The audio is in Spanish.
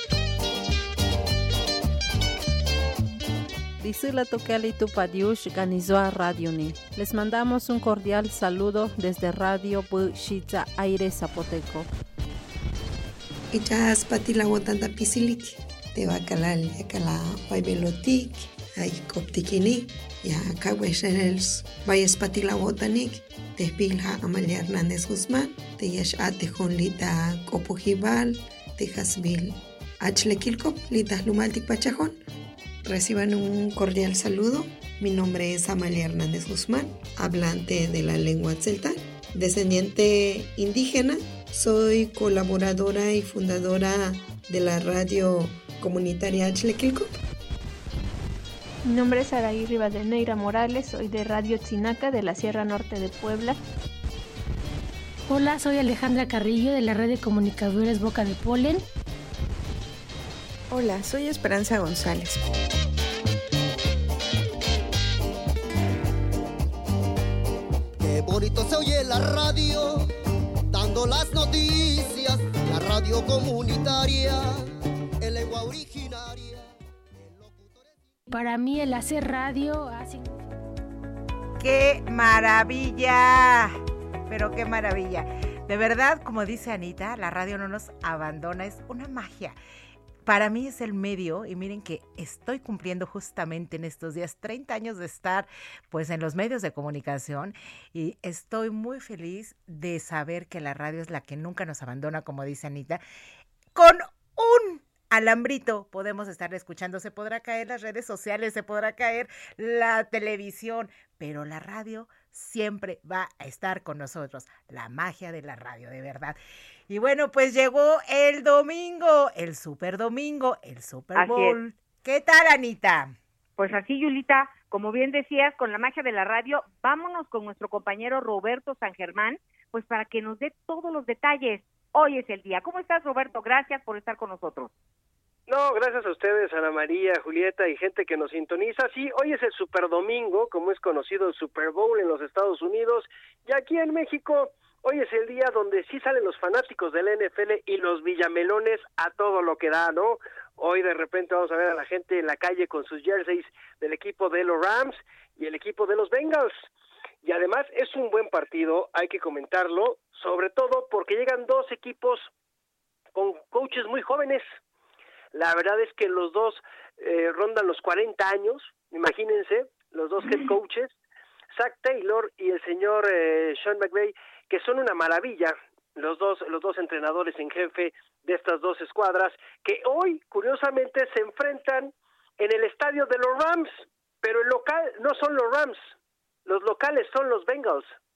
Disila Tokeli Tupadiush Ganizua Radio Ni. Les mandamos un cordial saludo desde Radio Bushitza Aire Zapoteco. Ichas patila wotanta pisilik. Te va a calar ya cala belotik. Ay koptikini. Ya kaweshenels. Vayas patila wotanik. Te pilha Amalia Hernández Guzmán. Te yash atejón lita kopujibal. Te jasbil. Achlekilkop lita lumaltik pachajón. Reciban un cordial saludo. Mi nombre es Amalia Hernández Guzmán, hablante de la lengua celta, descendiente indígena soy colaboradora y fundadora de la radio comunitaria Achlequilco. Mi nombre es Araí Rivadeneira Morales, soy de Radio Chinaca de la Sierra Norte de Puebla. Hola, soy Alejandra Carrillo de la red de comunicadores Boca de Polen. Hola, soy Esperanza González. Qué bonito se oye la radio las noticias, la radio comunitaria, el lengua originaria. Para mí el hacer radio hace... ¡Qué maravilla! Pero qué maravilla. De verdad, como dice Anita, la radio no nos abandona, es una magia. Para mí es el medio y miren que estoy cumpliendo justamente en estos días 30 años de estar pues en los medios de comunicación y estoy muy feliz de saber que la radio es la que nunca nos abandona, como dice Anita, con un alambrito podemos estar escuchando. Se podrá caer las redes sociales, se podrá caer la televisión, pero la radio siempre va a estar con nosotros. La magia de la radio, de verdad. Y bueno, pues llegó el domingo, el super domingo, el Super Bowl. ¿Qué tal, Anita? Pues así, Yulita, como bien decías, con la magia de la radio, vámonos con nuestro compañero Roberto San Germán, pues para que nos dé todos los detalles. Hoy es el día. ¿Cómo estás, Roberto? Gracias por estar con nosotros. No, gracias a ustedes, Ana María, Julieta y gente que nos sintoniza. Sí, hoy es el Super Domingo, como es conocido el Super Bowl en los Estados Unidos, y aquí en México hoy es el día donde sí salen los fanáticos del NFL y los villamelones a todo lo que da, ¿no? Hoy de repente vamos a ver a la gente en la calle con sus jerseys del equipo de los Rams y el equipo de los Bengals. Y además es un buen partido, hay que comentarlo, sobre todo porque llegan dos equipos con coaches muy jóvenes. La verdad es que los dos eh, rondan los 40 años, imagínense, los dos head coaches, Zach Taylor y el señor eh, Sean McVay, que son una maravilla, los dos, los dos entrenadores en jefe de estas dos escuadras, que hoy, curiosamente, se enfrentan en el estadio de los Rams, pero el local no son los Rams, los locales son los Bengals.